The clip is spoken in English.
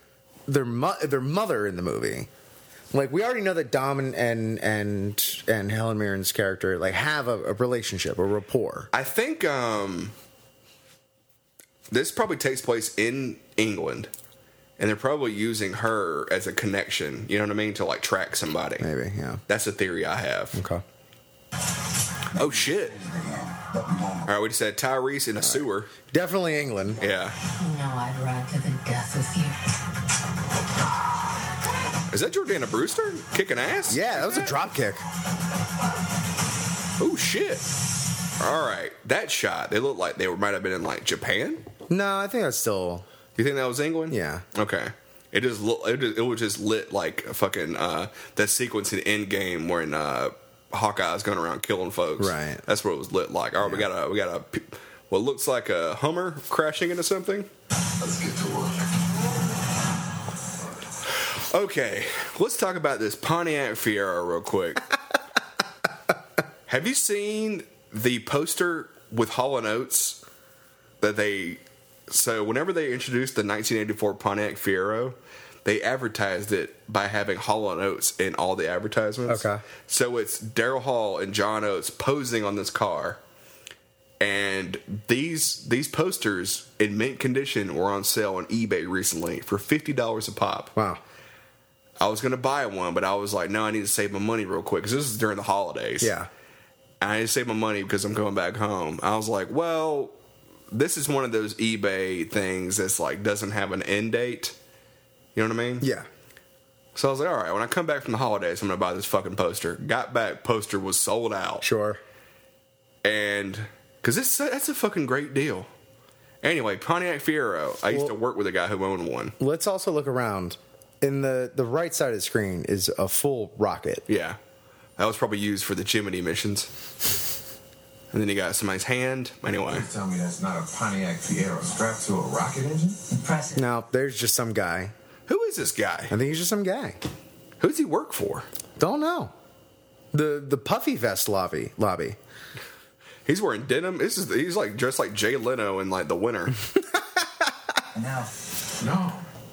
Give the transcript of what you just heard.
their mo- their mother in the movie, like we already know that Dom and and and, and Helen Mirren's character like have a, a relationship, a rapport. I think um, this probably takes place in England, and they're probably using her as a connection. You know what I mean? To like track somebody. Maybe, yeah. That's a theory I have. Okay. Oh shit! All right, we just had Tyrese in a sewer. Definitely England. Yeah. You know I'd ride to the death with you. Is that Jordana Brewster kicking ass? Yeah, that was a drop kick. Oh shit! All right, that shot. They looked like they were, might have been in like Japan. No, I think that's still You think that was England? Yeah. Okay. It just lo- it, just, it was just lit like a fucking uh, that sequence in Endgame when uh, Hawkeye's going around killing folks. Right. That's what it was lit like. All right, we got a we got a p- what looks like a Hummer crashing into something. Let's get to work. Okay, let's talk about this Pontiac Fiero real quick. Have you seen the poster with Hall and Oates that they? So whenever they introduced the 1984 Pontiac Fiero, they advertised it by having Hall and Oates in all the advertisements. Okay. So it's Daryl Hall and John Oates posing on this car. And these these posters in mint condition were on sale on eBay recently for fifty dollars a pop. wow. I was gonna buy one, but I was like, no, I need to save my money real quick because this is during the holidays. Yeah. and I need to save my money because I'm going back home. I was like, well, this is one of those eBay things that's like doesn't have an end date. You know what I mean? Yeah. So I was like, all right, when I come back from the holidays, I'm gonna buy this fucking poster. Got back, poster was sold out, Sure. and because this that's a fucking great deal. Anyway, Pontiac Fiero. I used to Well- work with a guy who owned one. Let's also look around. In the the right side of the screen is a full rocket. Yeah. That was probably used for the Jiminy missions. And then he got somebody's hand. Anyway. You tell me that's not a Pontiac Fiero strapped to a rocket engine? Impressive. Now there's just some guy. Who is this I guy? think he's just some guy. Who does he work for? Don't know. The the puffy vest lobby lobby. He's wearing denim. This is he's like dressed like Jay Leno in like the winter. No. No.